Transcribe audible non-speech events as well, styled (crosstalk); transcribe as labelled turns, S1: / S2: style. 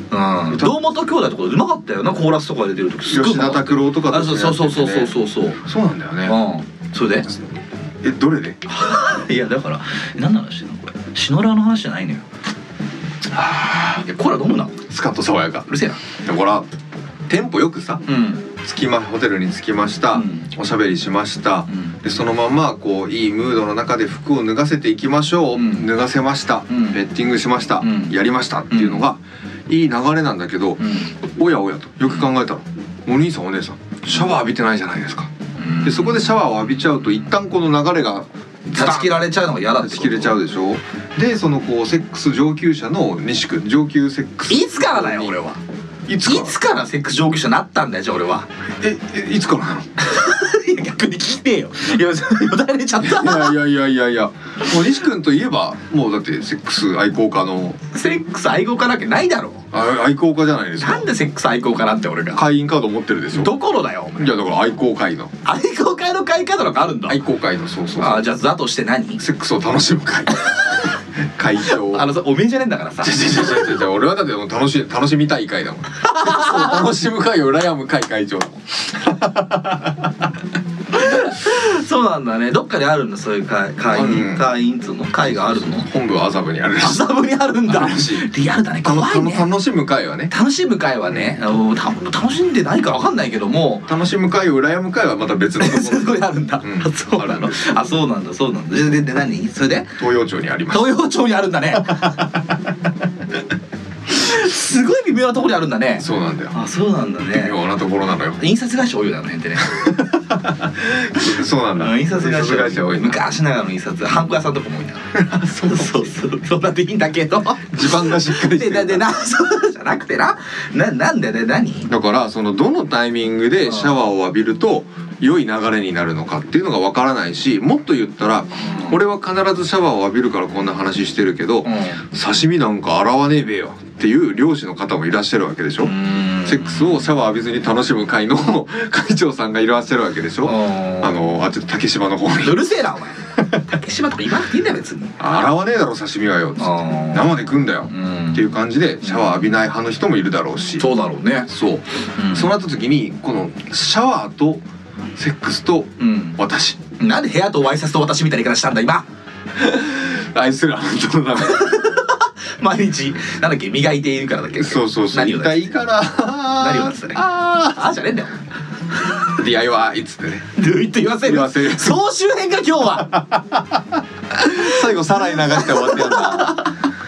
S1: うん堂本兄弟とかうまかったよなコーラスとかで出る時すっごいう
S2: 吉
S1: まか
S2: 田
S1: った
S2: 拓郎とか
S1: あそうそうそうそうそう
S2: う
S1: そうそう、
S2: そうなんだよね
S1: うんそれで
S2: えどれで
S1: いやだから何の話してんのこれシノラーの話じゃないのよいやコーラ飲むなう
S2: スカッと爽やか
S1: るせえな
S2: でほらテンポよくさ
S1: うん
S2: 着きまホテルに着きました、
S1: うん
S2: おしゃべりしました、
S1: うん
S2: でそのままこういいムードの中で服を脱がせていきましょう、
S1: うん
S2: 脱がせました、
S1: うん
S2: ベッティングしました、
S1: うん
S2: やりましたっていうのが、いい流れなんだけど、
S1: う
S2: おやおやとよく考えたらお兄さんお姉さんシャワー浴びてないじゃないですか
S1: ん
S2: でそこでシャワーを浴びちゃうと一旦この流れが
S1: 断ち切られちゃうのが嫌だって
S2: 断ち切れちゃうでしょでそのこうセックス上級者の西君上級セックス
S1: いつからだよ俺はいい
S2: つから
S1: つからセックス上級者になったんだよじゃあ俺は (laughs)
S2: ええいつからなの
S1: いや逆に聞いてえよいやよだれちゃった
S2: いやいやいやいやいやもう西君といえばもうだってセックス愛好家の
S1: セックス愛好家なわけないだろ
S2: あ愛好家じゃないです
S1: な
S2: か
S1: んでセックス愛好家なんて俺が
S2: 会員カード持ってるでしょ
S1: どころだよお前
S2: いやだから愛好会の
S1: 愛好会の買い方とかあるんだ、
S2: 愛好会のそうそうそう
S1: あじゃあだとして何
S2: セックスを楽しむ会会長
S1: あのさおめえじゃねえんだからさ
S2: 違う違う違う違う違う俺はだってもう楽しい楽しみたい会だもんセックスを楽しむ会を羨む会会長だもん
S1: (laughs) そうなんだねどっかであるんだそういう会会員、
S2: うん
S1: 会員っつうの会があるの
S2: 本部は麻布にあるらしい
S1: 麻布にあるんだ
S2: あるし
S1: リアルだね
S2: たの
S1: 怖い
S2: たの
S1: ね
S2: 楽しむ会はね
S1: 楽しむ会はねあのた楽しんでないかわかんないけども
S2: 楽しむ会を羨む会はまた別のとこ (laughs)
S1: すごいあるんだ、
S2: うん
S1: あそうな
S2: ある
S1: の
S2: んですよ
S1: あそうなんだそうなんだででで
S2: (laughs)
S1: 何それで
S2: 東洋町にあります
S1: 東洋町にあるんだねすごい微妙なところにあるんだね
S2: そうなんだよ
S1: あそうなんだ
S2: 微
S1: ね
S2: 妙なところなのよ
S1: 印刷会社多いよねあの辺ってね
S2: (laughs) そうなん
S1: うん
S2: だ
S1: 印刷会社
S2: 会社多いな
S1: 昔ながらの印刷ハンコ屋さんとかも多いなそうそうそうそうなんでいいんだけど
S2: 地盤がしっかりして
S1: で
S2: る
S1: だでなそうじゃなくてなななんだよね何
S2: だからそのどのタイミングでシャワーを浴びると良い流れになるのかっていうのがわからないしもっと言ったら俺は必ずシャワーを浴びるからこんな話してるけど刺身なんか洗わねえべよっていう漁師の方もいらっしゃるわけでしょセックスをシャワー浴びずに楽しむ会の (laughs) 会長さんがいらっしゃるわけでしょあ
S1: あ
S2: のあちょっと竹芝の方
S1: う
S2: に
S1: るせえなお前竹島とか言わなくていいんだよ別に
S2: 「洗わねえだろ刺身はよ」つって「
S1: あ
S2: 生で食うんだよ」っていう感じでシャワー浴びない派の人もいるだろうし
S1: そうだろうね
S2: そうそうなった時にこのシャワーとセックスと
S1: うん
S2: 私
S1: なんで部屋とワイシャツと私みたいな言い方したんだ今
S2: 愛するあなたのた
S1: 毎日なんだっけ磨いているからだっけ
S2: め (laughs) そうそうそう
S1: 何をだ
S2: 痛
S1: っけ
S2: いから何
S1: 何をだっつってね
S2: あ
S1: あじゃねえんだよ
S2: ー DIY っつってね
S1: ルイと言わせる
S2: 言わせる
S1: 総集編か今日は
S2: 最後さらい流して終わってやん (laughs) だ